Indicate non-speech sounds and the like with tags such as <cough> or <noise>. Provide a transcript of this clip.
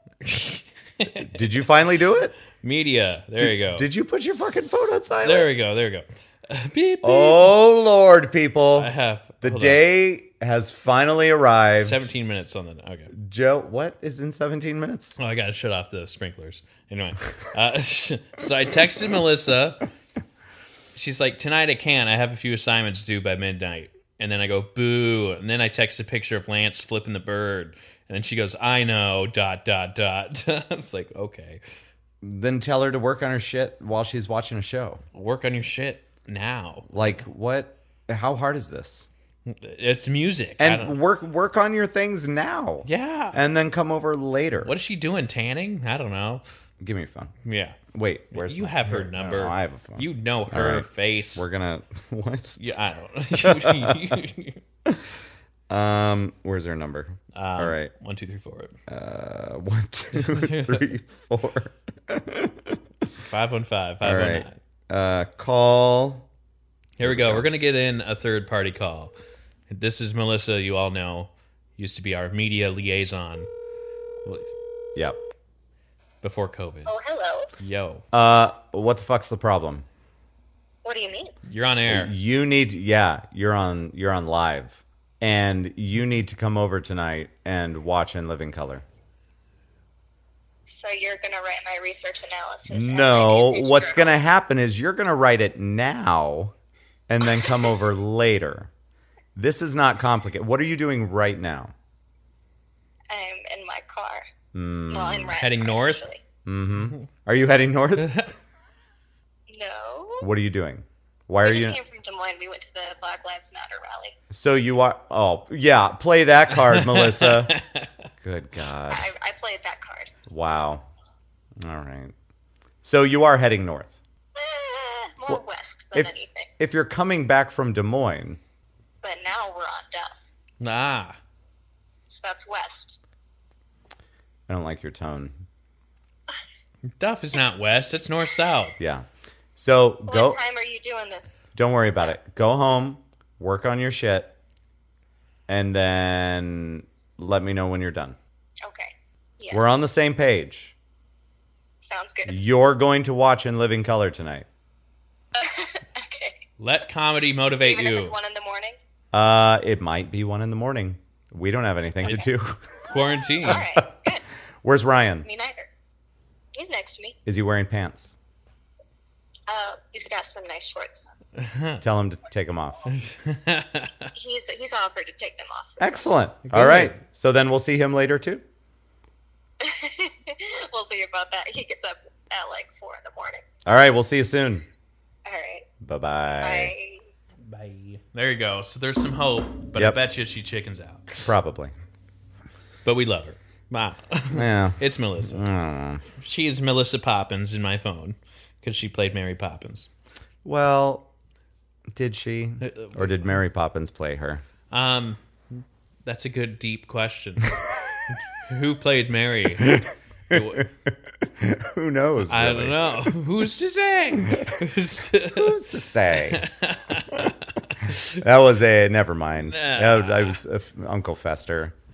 did you finally do it? Media. There you go. Did you put your fucking phone on silent? Oh. There we go. There we go. <laughs> beep, beep. Oh Lord, people! I have the hold on. day has finally arrived. Seventeen minutes on the okay. Joe, what is in 17 minutes? Oh, I gotta shut off the sprinklers. Anyway, uh, <laughs> so I texted Melissa. She's like, "Tonight I can't. I have a few assignments due by midnight." And then I go, "Boo!" And then I text a picture of Lance flipping the bird. And then she goes, "I know." Dot dot dot. <laughs> it's like, okay, Then tell her to work on her shit while she's watching a show. work on your shit now. Like what? How hard is this? It's music. I don't- and work work on your things now. yeah. and then come over later. what is she doing? Tanning? I don't know. Give me your phone. Yeah. Wait, where's You my- have her number. I have a phone. You know her right. face. We're gonna <laughs> what? yeah, I <laughs> don't know. <laughs> Um, where's her number? Um, All right, One, two, three, four. uh, <laughs> one, two, three, four. Five one five. All Five one right, nine. uh, call. Here we go. We're gonna get in a third party call. This is Melissa. You all know used to be our media liaison well, Yep. before COVID. Oh, hello. Yo, Uh, what the fuck's the problem? What do you mean? you're on air. You need, yeah, you're on, you're on live, and you need to come over tonight and watch in living color. So you're going to write my research analysis? and my No, two-page what's journal. going to happen is you're going to write it now and then come over later. This is not complicated. What are you doing right now? I'm in my car. Hmm. Well, I'm right Heading now, north? actually. Are you heading <laughs> north? No. what are you doing? Why are I just you came from Des Moines. We went to the Black Lives Matter rally. So you are Oh, yeah, play that card, <laughs> Melissa. Good god. I, I played that card. Wow. All right. So you are heading north. Eh, more Well, west than If anything. if you're coming back from Des Moines, But now we're on Duff. Nah. So that's west. I don't like your tone. Duff is not west. It's north south. Yeah. So go What time are you doing this? Don't worry about it. Go home, work on your shit, and then let me know when you're done. Okay. Yes. We're on the same page. Sounds good. You're going to watch in living color tonight. <laughs> okay. Let comedy motivate Even if you. it's one in the <laughs> morning? Uh, it might be one in the morning. We don't have anything to do. <laughs> Quarantine. All right. good. Where's Ryan? Me neither. He's next to me. Is he wearing pants? Uh, he's got some nice shorts. Hmm. Tell him to take them <laughs> off. He's he's offered to take them off. <laughs> Excellent. All right. So then we'll see him later too. we'll see about that. He gets up at like four in the morning. All right, we'll see you soon. All right. Bye bye. Bye. Bye. There you go. So there's some hope, but Yep. I bet you she chickens out. <laughs> Probably. But we love her. <laughs> Wow. Yeah. it's Melissa. She is Melissa Poppins in my phone because she played Mary Poppins. Well, did she? Uh, Or did Mary Poppins play her? Um, that's a good deep question. <laughs> Who played Mary? Who knows? I really? don't know. Who's to say? Who's to- <laughs> Who's to say? that was a never mind. Nah. I was uh, Uncle Fester.